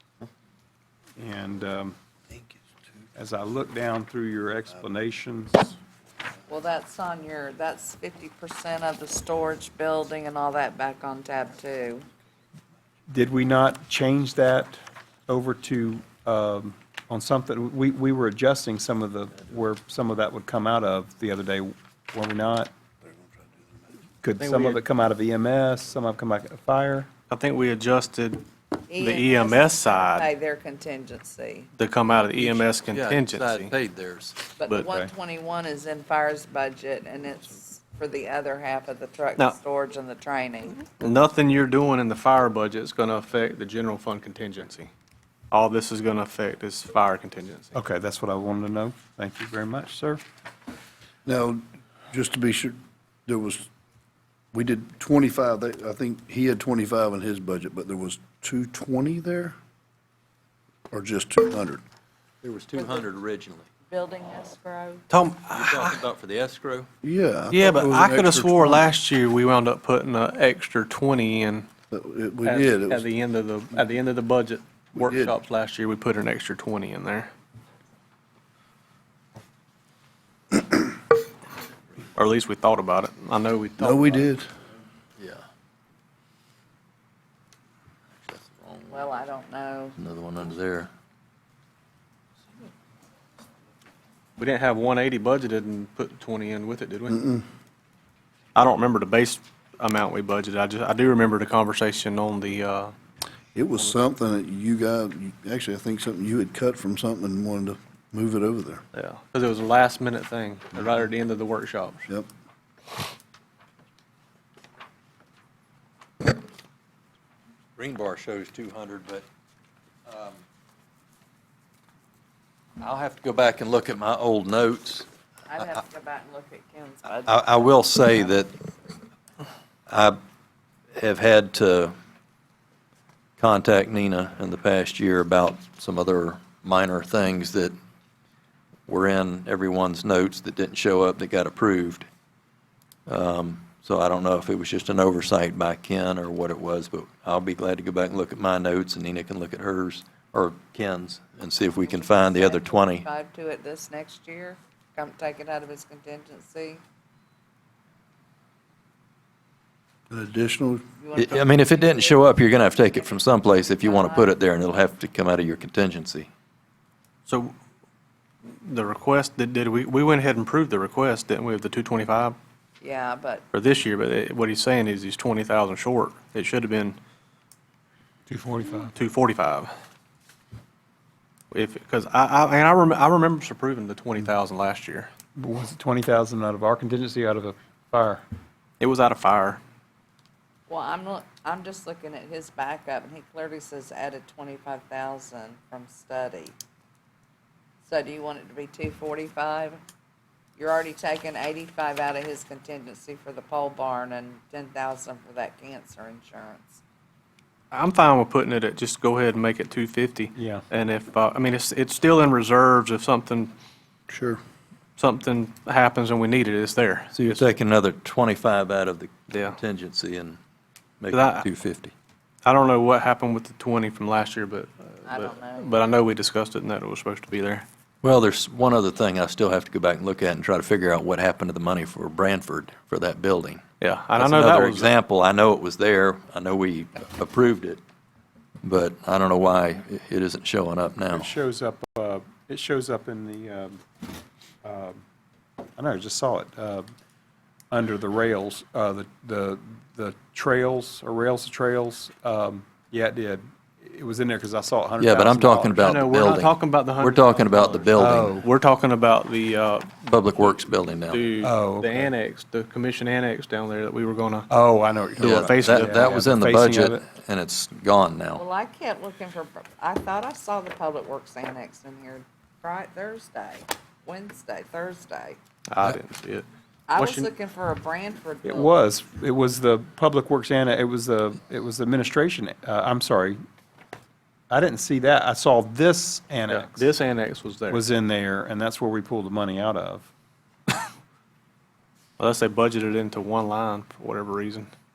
And um, as I look down through your explanations, Well, that's on your, that's fifty percent of the storage building and all that back on tab two. did we not change that over to, um, on something, we, we were adjusting some of the, where some of that would come out of the other day, were we not? Could think some we- of it come out of EMS, some of it come out of fire? I think we adjusted the EMS EMS side Pay their contingency, to come out of the EMS Yeah, it's contingency. not paid theirs. but the But- one twenty-one is in fire's budget and it's for the other half of the truck Now- storage and the training. Nothing you're doing in the fire budget is going to affect the general fund contingency. All this is going to affect is fire contingency. Okay, that's what I wanted to know. Thank you very much, sir. Now, just to be sure, there was, we did 25, they- I think he had 25 in his budget, but there was 220 there? Or just 200? There was 200 originally. Building escrow, Tom, You're talking about for the escrow? Yeah. yeah, thought but there was I an could have extra swore 20. last year we wound up putting an extra 20 in. But Uh, it- We at- did. It At was- the end of the, at the end of the budget We did. workshops last year, we put an extra 20 in there. Or at least we thought about it. I know we thought. No, we about it. did. Yeah. That's the wrong one. well, I don't know. Another one under there. We didn't have 180 budgeted and put 20 in with it, did we? I don't remember the base amount we budgeted. I just, I do remember the conversation on the, uh, It was something that you guys, actually, I think something you had cut from something and wanted to move it over there. yeah, because it was a last minute thing, right at the end of the workshops. Yep. Green bar shows 200, but um, I'll have to go back and look at my old notes. I'd have to go back and look at Ken's budget. I, I will say that I have had to contact Nina in the past year about some other minor things that were in everyone's notes that didn't show up that got approved. Um, So I don't know if it was just an oversight by Ken or what it was, but I'll be glad to go back and look at my notes and Nina can look at hers or Ken's and see if we can find the other 20. Five to it this next year, come take it out of his contingency. An additional, E You wanna I I mean, if it didn't show up, you're going to have to take it from someplace if you want to put it there, and it'll have to come out of your contingency. So the request, did, did we, we went ahead and approved the request, didn't we, of the 225 Yeah, but for this year? But it- what he's saying is he's 20,000 short. It should have been 245. 245. If, because I, I, and I remember, I remember us approving the 20,000 last year. But Was it 20,000 out of our contingency, out of a fire? It was out of fire. Well, I'm look, I'm just looking at his backup, and he clearly says added twenty-five thousand from study. So do you want it to be two forty-five? You're already taking eighty-five out of his contingency for the pole barn and ten thousand for that cancer insurance. I'm fine with putting it at, just go ahead and make it 250. Yeah. And if, uh, I mean, it's, it's still in reserves if something, sure. something happens and we need it, it's there. So you're taking another 25 out of the Yeah. contingency and making That- it 250. I don't know what happened with the 20 from last year, but. uh, I but- don't know. But I know we discussed it and that it was supposed to be there. Well, there's one other thing I still have to go back and look at and try to figure out what happened to the money for Branford for that building. Yeah, and I That's know that Another was, example, I know it was there, I know we approved it, but I don't know why it- it isn't showing up now. It shows up, uh, it shows up in the, um, um, I don't know, I just saw it, uh, under the rails, uh, the, the the trails, or rails to trails. Um, Yeah, it did. It was in there because I saw $100,000. Yeah, but I'm talking about the No, building. we're not talking about the We're talking about the building, we're talking about the, uh, Public Works building now. the Oh, the okay. annex, the commission annex down there that we were gonna. Oh, I know what you're talking Yeah, about. face of that, it. that Yeah, was the in the facing of budget, it. and it's gone now. Well, I kept looking for, I thought I saw the public works annex in here, right, Thursday, Wednesday, Thursday. I didn't see it. I What's was your- looking for a Branford. It building. was, it was the Public Works and, it was the, it was the administration, uh, I'm sorry. I didn't see that. I saw this Yeah, annex. This annex was there. was in there, and that's where we pulled the money out of. Unless they budgeted into one line for whatever reason.